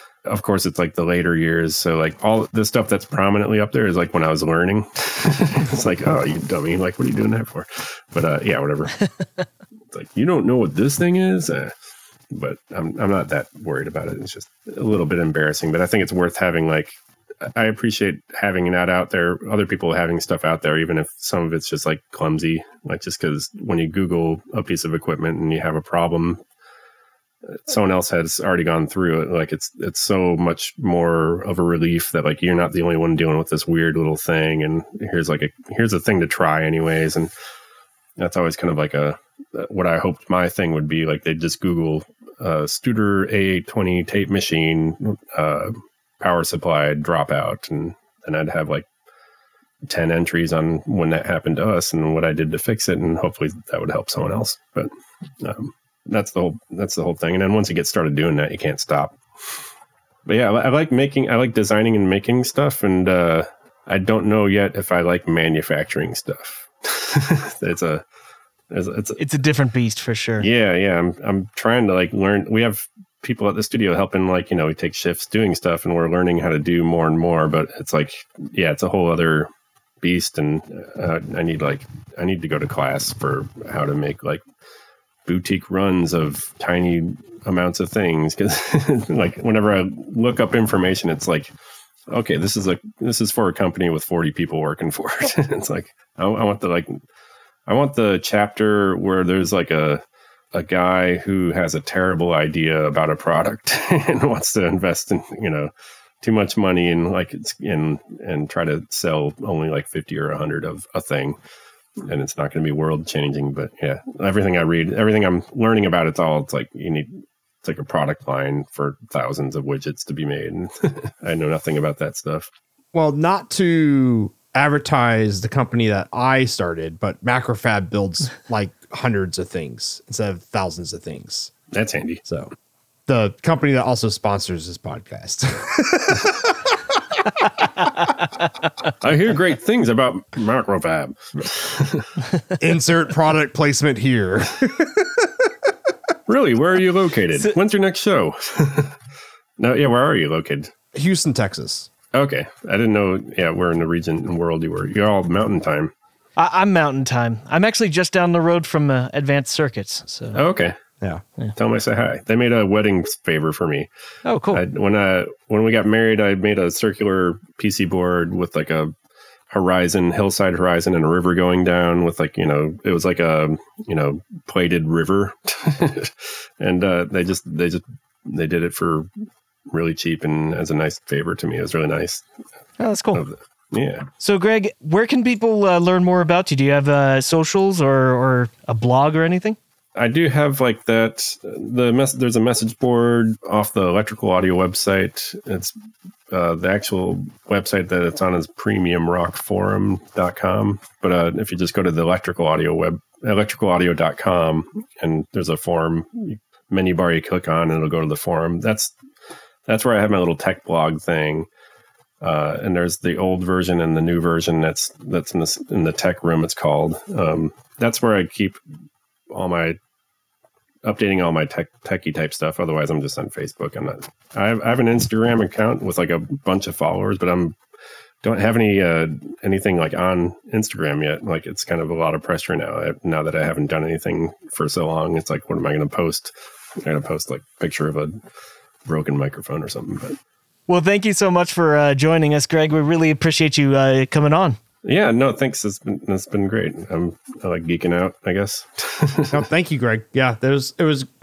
of course it's like the later years. So like all the stuff that's prominently up there is like when I was learning. it's like, oh, you dummy! Like, what are you doing that for? But uh, yeah, whatever. it's like you don't know what this thing is. Uh, but I'm I'm not that worried about it. It's just a little bit embarrassing, but I think it's worth having like I appreciate having that out there, other people having stuff out there, even if some of it's just like clumsy, like just because when you Google a piece of equipment and you have a problem, uh, someone else has already gone through it. Like it's it's so much more of a relief that like you're not the only one dealing with this weird little thing, and here's like a here's a thing to try anyways, and that's always kind of like a what I hoped my thing would be. Like they just Google uh, Studer A820 tape machine, uh, power supply dropout, and then I'd have like 10 entries on when that happened to us and what I did to fix it. And hopefully that would help someone else. But um, that's the whole, that's the whole thing. And then once you get started doing that, you can't stop. But yeah, I, I like making, I like designing and making stuff. And uh, I don't know yet if I like manufacturing stuff. it's a, it's, it's, it's a different beast for sure. Yeah, yeah. I'm I'm trying to like learn. We have people at the studio helping, like you know, we take shifts doing stuff, and we're learning how to do more and more. But it's like, yeah, it's a whole other beast, and uh, I need like I need to go to class for how to make like boutique runs of tiny amounts of things because like whenever I look up information, it's like okay, this is a this is for a company with 40 people working for it. it's like I, I, want the like I want the chapter where there's like a a guy who has a terrible idea about a product and wants to invest in you know too much money and like it's in and try to sell only like 50 or 100 of a thing. And it's not going to be world changing but yeah everything i read everything i'm learning about it's all it's like you need it's like a product line for thousands of widgets to be made. And i know nothing about that stuff. Well not to advertise the company that I started, but MacroFab builds like hundreds of things instead of thousands of things. That's handy. So, the company that also sponsors this podcast. I hear great things about MacroFab. Insert product placement here. really? Where are you located? When's your next show? no, yeah, where are you located? Houston, Texas. Okay, I didn't know. Yeah, where in the region and world you were. You're all Mountain Time. I, am Mountain Time. I'm actually just down the road from uh, Advanced Circuits. So. Oh, okay. Yeah. Tell them I say hi. They made a wedding favor for me. Oh, cool. I, when I when we got married, I made a circular PC board with like a horizon, hillside horizon, and a river going down with like you know it was like a you know plated river, and uh, they just they just they did it for really cheap and as a nice favor to me. It was really nice. oh, that's cool. Yeah. So, Greg, where can people uh, learn more about you? Do you have uh, socials or, or a blog or anything? I do have like that. The mess, there's a message board off the electrical audio website. It's uh, the actual website that it's on is premierrockforum.com. But uh, if you just go to the electrical audio web, electricalaudio.com, and there's a forum menu bar you click on, and it'll go to the forum. That's that's where I have my little tech blog thing. Uh, and there's the old version and the new version. That's that's in the in the tech room. It's called. Um, that's where I keep all my updating all my tech techie type stuff. Otherwise, I'm just on Facebook. I'm not. I have, I have an Instagram account with like a bunch of followers, but I'm don't have any uh, anything like on Instagram yet. Like it's kind of a lot of pressure now. I, now that I haven't done anything for so long, it's like, what am I going to post? I'm going to post like picture of a broken microphone or something. But Well, thank you so much for uh, joining us, Greg. We really appreciate you uh, coming on. yeah, no, thanks. It's been it's been great. I'm I like geeking out. I guess. No, thank you, Greg. Yeah, there's it was